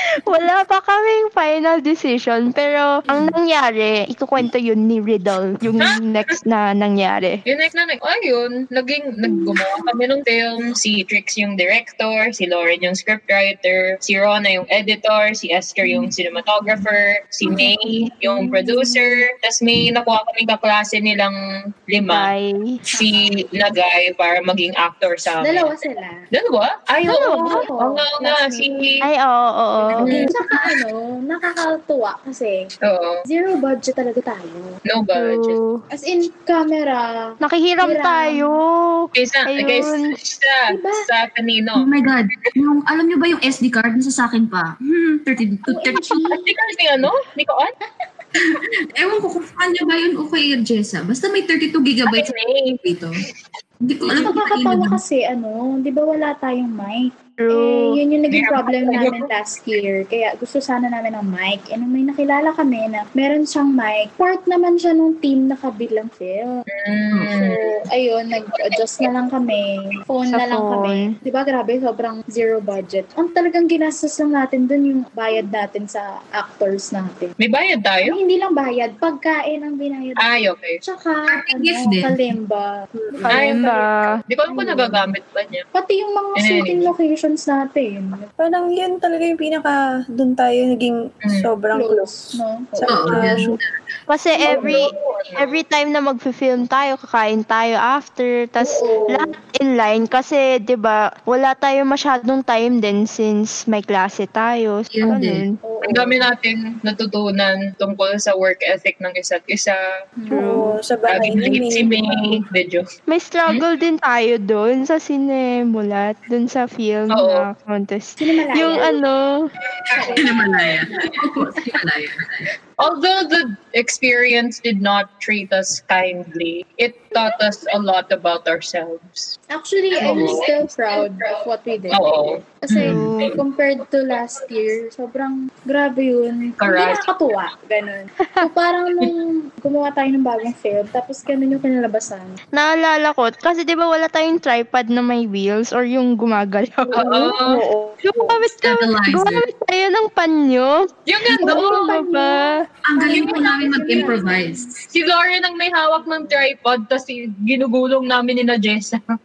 wala pa kaming final decision. Pero, ang nangyari, ikukwento yun ni Riddle, yung next na nangyari. Yun, like, na, ayun, naging, naggumawa kami ng film. Si Trix yung director, si Lauren yung scriptwriter, si Rona yung editor, si Esther yung cinematographer, si May yung producer. Tapos may nakuha kami kaklase nilang lima. Bye. Si Nagay para maging actor sa amin. Dalawa sila. Dalawa? Ay, oo. Dalawa? Oo nga, oo nga. Si... Ay, oo, oo. Mm. Tsaka ano, nakakatuwa kasi Oo. zero budget talaga tayo. No budget. So, As in, camera, nakihiram Hiram. tayo. Kaysa, Ayun. guys, sa, Diba? sa Oh kanino? my God. Yung, alam niyo ba yung SD card? Nasa sa akin pa. Hmm, 30 to Mm. 30. Hindi ka ni ano? Ni Koan? Ewan ko kung paano niyo ba yun o kay Jessa. Basta may 32 gigabytes May. dito. Hindi ko alam kung Nakakatawa paano. kasi ano, di ba wala tayong mic? Eh, True. yun yung naging Meron problem pa tayo. namin last year. Kaya gusto sana namin ng mic. And nung may nakilala kami na meron siyang mic, part naman siya nung team na kabilang film. So, Mm. ayun, nag-adjust na lang kami. Phone Sa na lang kami. phone. Di ba grabe, sobrang zero budget. Ang talagang ginastos lang natin dun yung bayad natin sa actors natin. May bayad Ay, tayo? hindi lang bayad, pagkain ang binayad. Ay, okay. Tsaka, Parang gift ano, din. kalimba. Ayun ba? Di ko alam kung nagagamit ba niya. Pati yung mga Anyway. shooting locations natin. Parang yun talaga yung pinaka, doon tayo naging Mm. sobrang close. Close, no? Sa Oo. mga Kasi every, ano, every time na magfi-film tayo, kakain tayo after. Tapos, Oo. lahat in line kasi 'di ba wala tayo masyadong time din since may klase tayo so, Yun din. ganun. Oo. Ang dami natin natutunan tungkol sa work ethic ng isa't isa. Oo, sa bahay Sabi namin. ni si May, medyo. may struggle din tayo doon sa sinemulat doon sa film Oo. na contest Sinimalaya. yung ano Himalaya. Opo, Himalaya. Although the experience did not treat us kindly, it taught us a lot about ourselves. Actually, I'm Oo. still proud of what we did. Oo. Kasi Mm. compared to last year, sobrang grabe yun. Hindi Correct. nakakatuwa. Ganun. So, parang nung gumawa tayo ng bagong film, tapos ganun yung kinalabasan. naalala ko kasi 'di ba wala tayong tripod na may wheels or yung gumagalaw Oo. Oo. gumamit tayo Stabilizer. gumamit tayo ng panyo Yung ano, Oo, ba ba? Ang galing po namin mag-improvise. Si Lauren ang may hawak ng tripod, tapos si- ginugulong namin ni na Jessa.